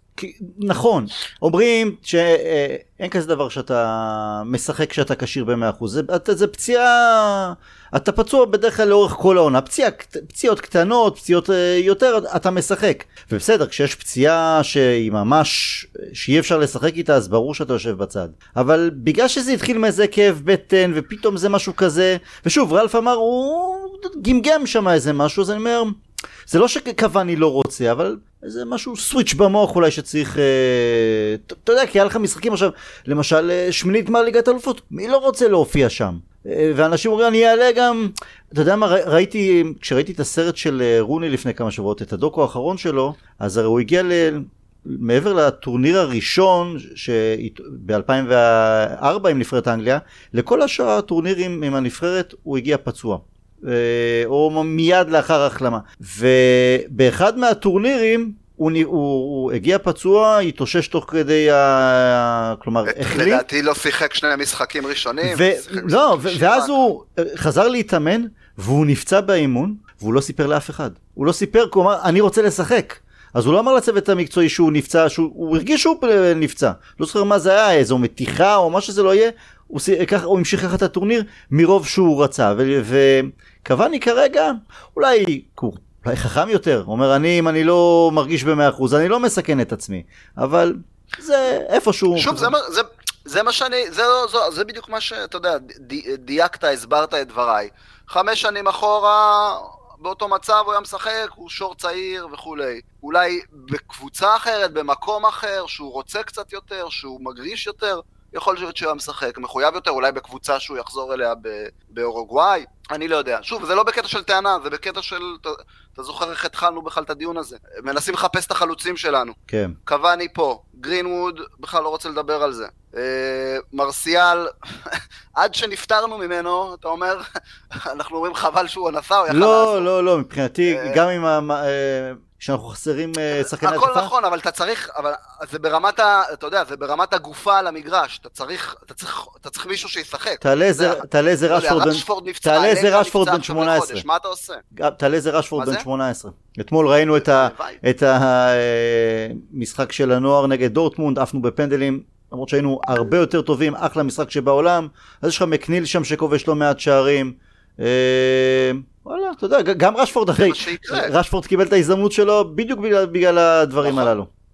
נכון, אומרים שאין כזה דבר שאתה משחק כשאתה כשיר ב-100%, זה, זה פציעה, אתה פצוע בדרך כלל לאורך כל העונה, פציע, פציעות קטנות, פציעות אה, יותר, אתה משחק. ובסדר, כשיש פציעה שהיא ממש, שאי אפשר לשחק איתה, אז ברור שאתה יושב בצד. אבל בגלל שזה התחיל מאיזה כאב בטן, ופתאום זה משהו כזה, ושוב, רלף אמר, הוא גמגם שם איזה משהו, אז אני אומר... זה לא שקוואני לא רוצה, אבל זה משהו סוויץ' במוח אולי שצריך, אה, אתה יודע, כי היה לך משחקים עכשיו, למשל אה, שמינית מהליגת אלופות, מי לא רוצה להופיע שם? אה, ואנשים אומרים, אני אעלה גם, אתה יודע מה, ראיתי, כשראיתי את הסרט של רוני לפני כמה שבועות, את הדוקו האחרון שלו, אז הרי הוא הגיע ל... מעבר לטורניר הראשון ב-2004 עם נבחרת אנגליה, לכל השאר הטורנירים עם הנבחרת הוא הגיע פצוע. אה, או מיד לאחר החלמה. ובאחד מהטורנירים הוא, הוא, הוא הגיע פצוע, התאושש תוך כדי ה... כלומר, החליט. לדעתי לא שיחק שני משחקים ראשונים. ו... לא, ו... ואז הוא אה, חזר להתאמן, והוא נפצע באימון, והוא לא סיפר לאף אחד. הוא לא סיפר, הוא אמר, אני רוצה לשחק. אז הוא לא אמר לצוות המקצועי שהוא נפצע, שהוא הרגיש שהוא נפצע. לא זוכר מה זה היה, איזו מתיחה או מה שזה לא יהיה, הוא, ככה, הוא המשיך ככה את הטורניר מרוב שהוא רצה. וקוואני כרגע, אולי, אולי חכם יותר, הוא אומר, אני, אם אני לא מרגיש במאה אחוז, אני לא מסכן את עצמי. אבל זה איפשהו... שוב, זה, זה, זה מה שאני, זה, זה, זה בדיוק מה שאתה יודע, דייקת, הסברת את דבריי. חמש שנים אחורה, באותו מצב הוא היה משחק, הוא שור צעיר וכולי. אולי בקבוצה אחרת, במקום אחר, שהוא רוצה קצת יותר, שהוא מרגיש יותר, יכול להיות שהוא היה משחק מחויב יותר, אולי בקבוצה שהוא יחזור אליה באורוגוואי, אני לא יודע. שוב, זה לא בקטע של טענה, זה בקטע של... אתה, אתה זוכר איך התחלנו בכלל את הדיון הזה? מנסים לחפש את החלוצים שלנו. כן. קוואני פה, גרינווד, בכלל לא רוצה לדבר על זה. אה, מרסיאל, עד שנפטרנו ממנו, אתה אומר, אנחנו אומרים חבל שהוא נסע, הוא יכל לא, לעשות. לא, לא, לא, מבחינתי, אה... גם עם ה... אה... שאנחנו חסרים שחקני התקפה? הכל נכון, אבל אתה צריך, אבל זה ברמת ה... אתה יודע, זה ברמת הגופה על המגרש. אתה צריך, אתה צריך, אתה צריך מישהו שישחק. תעלה איזה לא רשפורד בן... תעלה איזה רשפורד בן 18. מה אתה עושה? תעלה איזה רשפורד בן 18. אתמול ראינו את המשחק של הנוער נגד דורטמונד, עפנו בפנדלים. למרות שהיינו הרבה יותר טובים, אחלה משחק שבעולם, אז יש לך מקניל שם שכובש לא מעט שערים. אה, וואלה, אתה יודע, גם רשפורד אחרי, רשפורד קיבל את ההזדמנות שלו בדיוק בגלל, בגלל הדברים נכון. הללו.